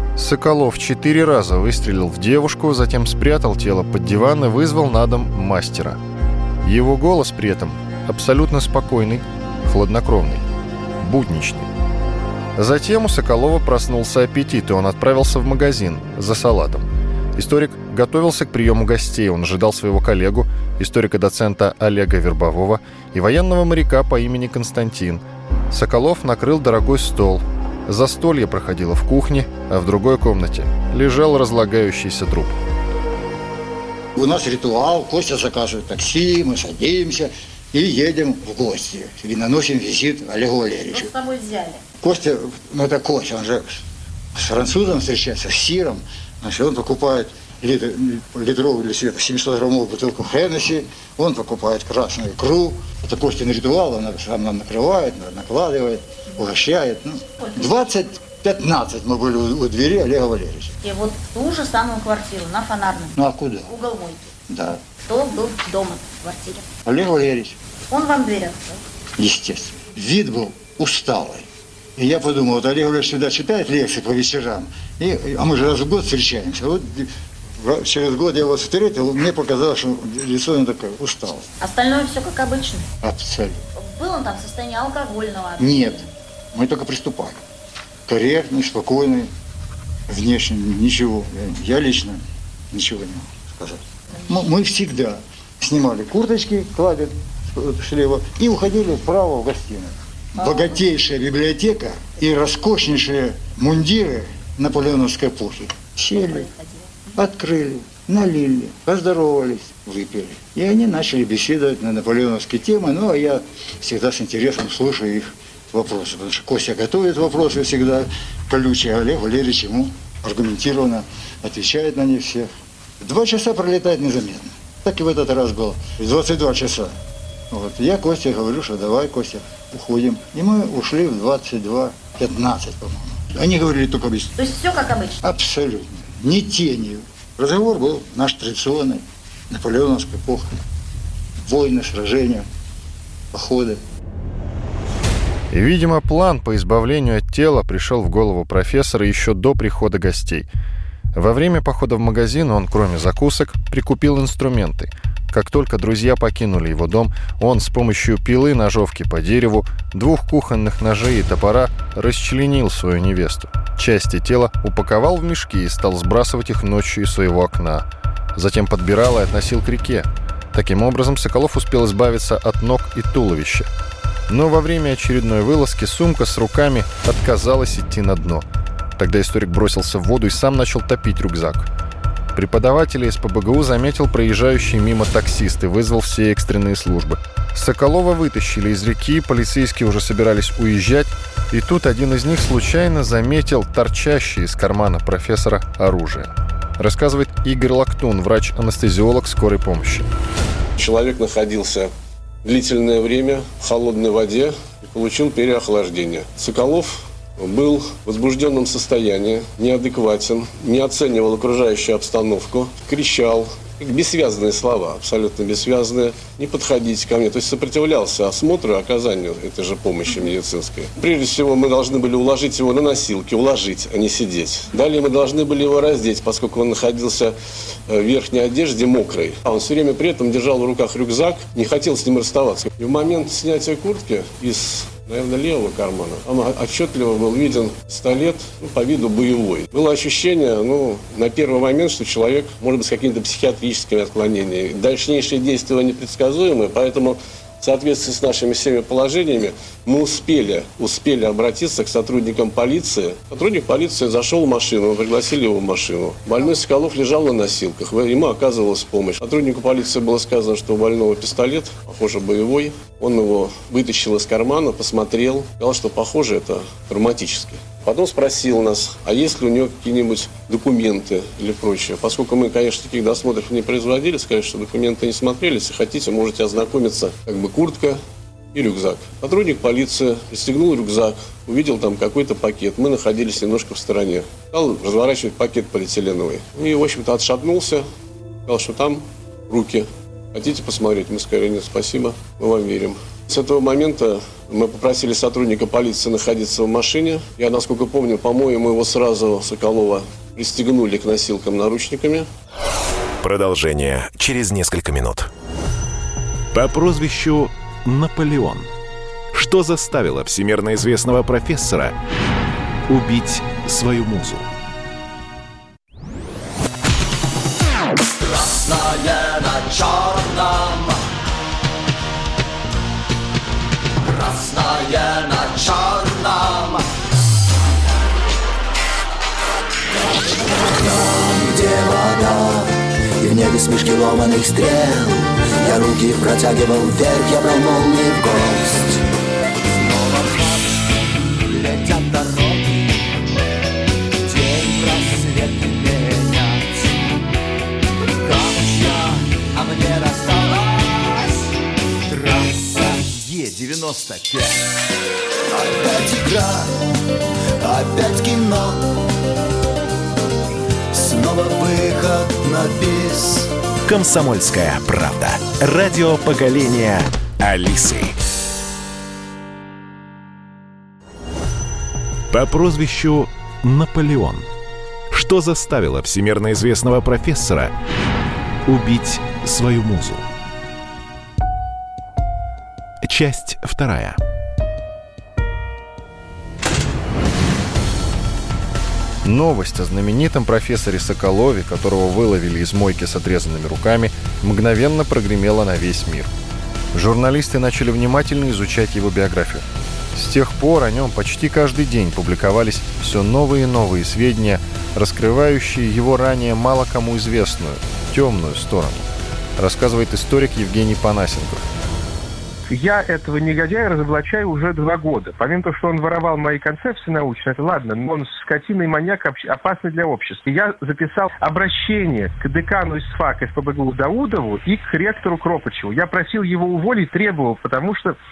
Соколов четыре раза выстрелил в девушку, затем спрятал тело под диван и вызвал на дом мастера. Его голос при этом абсолютно спокойный, хладнокровный, будничный. Затем у Соколова проснулся аппетит, и он отправился в магазин за салатом. Историк готовился к приему гостей. Он ожидал своего коллегу, историка-доцента Олега Вербового и военного моряка по имени Константин. Соколов накрыл дорогой стол. Застолье проходило в кухне, а в другой комнате лежал разлагающийся труп. У нас ритуал, Костя заказывает такси, мы садимся и едем в гости. И наносим визит Олегу Валерьевичу. Что с собой взяли? Костя, ну это Костя, он же с французом встречается, с Сиром. Значит, он покупает литр, литровую себя 700-граммовую бутылку Хеннесси, он покупает красную икру. Это Костин ритуал, он сам нам накрывает, накладывает, угощает. Ну, 20-15 мы были у, у двери Олега Валерьевича. И вот ту же самую квартиру, на Фонарном, Ну а куда? угол мойки. Да. Кто был дома в квартире? Олег Валерьевич, Он вам дверь открыл. естественно. Вид был усталый. И я подумал, вот Олег Валерьевич всегда читает лекции по вечерам, и, а мы же раз в год встречаемся. Вот через год я его встретил, мне показалось, что лицо он такое усталое. Остальное все как обычно. Абсолютно. Был он там в состоянии алкогольного. Нет, мы только приступали. Корректный, спокойный, внешне ничего. Я лично ничего не могу сказать. Мы, мы всегда снимали курточки, кладет слева, и уходили вправо в гостиную. Богатейшая библиотека и роскошнейшие мундиры наполеоновской эпохи. Сели, открыли, налили, поздоровались, выпили. И они начали беседовать на наполеоновские темы, ну а я всегда с интересом слушаю их вопросы, потому что Костя готовит вопросы всегда колючие, а Олег Валерьевич ему аргументированно отвечает на них всех. Два часа пролетает незаметно. Так и в этот раз было. 22 часа. Вот. Я Костя говорю, что давай, Костя, уходим. И мы ушли в 22.15, по-моему. Они говорили только без... То есть все как обычно. Абсолютно. Ни тенью. Разговор был наш традиционный, наполеоновской эпохи. Войны, сражения, походы. И, видимо, план по избавлению от тела пришел в голову профессора еще до прихода гостей. Во время похода в магазин он, кроме закусок, прикупил инструменты. Как только друзья покинули его дом, он с помощью пилы, ножовки по дереву, двух кухонных ножей и топора расчленил свою невесту. Части тела упаковал в мешки и стал сбрасывать их ночью из своего окна. Затем подбирал и относил к реке. Таким образом, Соколов успел избавиться от ног и туловища. Но во время очередной вылазки сумка с руками отказалась идти на дно. Тогда историк бросился в воду и сам начал топить рюкзак. Преподаватель из ПБГУ заметил проезжающий мимо таксист и вызвал все экстренные службы. Соколова вытащили из реки, полицейские уже собирались уезжать, и тут один из них случайно заметил торчащее из кармана профессора оружие. Рассказывает Игорь Лактун, врач-анестезиолог скорой помощи. Человек находился длительное время в холодной воде и получил переохлаждение. Соколов был в возбужденном состоянии, неадекватен, не оценивал окружающую обстановку, кричал, бессвязные слова, абсолютно бессвязные. Не подходите ко мне. То есть сопротивлялся осмотру и оказанию этой же помощи медицинской. Прежде всего, мы должны были уложить его на носилки, уложить, а не сидеть. Далее мы должны были его раздеть, поскольку он находился э, в верхней одежде мокрой. А он все время при этом держал в руках рюкзак, не хотел с ним расставаться. И в момент снятия куртки из наверное, левого кармана. Там отчетливо был виден пистолет, ну, по виду боевой. Было ощущение, ну, на первый момент, что человек может быть с какими-то психиатрическими отклонениями. Дальнейшие действия непредсказуемы, поэтому в соответствии с нашими всеми положениями, мы успели, успели обратиться к сотрудникам полиции. Сотрудник полиции зашел в машину, мы пригласили его в машину. Больной Соколов лежал на носилках, ему оказывалась помощь. Сотруднику полиции было сказано, что у больного пистолет, похоже, боевой. Он его вытащил из кармана, посмотрел, сказал, что, похоже, это травматический. Потом спросил нас, а есть ли у него какие-нибудь документы или прочее. Поскольку мы, конечно, таких досмотров не производили, сказать, что документы не смотрели, если хотите, можете ознакомиться, как бы куртка и рюкзак. Сотрудник полиции пристегнул рюкзак, увидел там какой-то пакет. Мы находились немножко в стороне. Стал разворачивать пакет полиэтиленовый. И, в общем-то, отшатнулся, сказал, что там руки. Хотите посмотреть? Мы сказали, нет, спасибо, мы вам верим. С этого момента мы попросили сотрудника полиции находиться в машине. Я, насколько помню, по-моему, его сразу, Соколова, пристегнули к носилкам наручниками. Продолжение через несколько минут. По прозвищу Наполеон. Что заставило всемирно известного профессора убить свою музу? Красное на черном небе смешки ломаных стрел. Я руки протягивал вверх, я брал молнии в гость Снова летят дороги День просвет менять Камушья, а мне досталась Трасса Е-95 Опять игра, опять кино. Снова выход на бис Комсомольская правда. Радио поколения Алисы. По прозвищу Наполеон. Что заставило всемирно известного профессора убить свою музу? Часть вторая. Новость о знаменитом профессоре Соколове, которого выловили из мойки с отрезанными руками, мгновенно прогремела на весь мир. Журналисты начали внимательно изучать его биографию. С тех пор о нем почти каждый день публиковались все новые и новые сведения, раскрывающие его ранее мало кому известную, темную сторону, рассказывает историк Евгений Панасенков. Я этого негодяя разоблачаю уже два года. Помимо того, что он воровал мои концепции научные, это ладно, но он скотина и маньяк опасный для общества. Я записал обращение к декану из ФАК ФПБГУ Даудову и к ректору Кропачеву. Я просил его уволить, требовал, потому что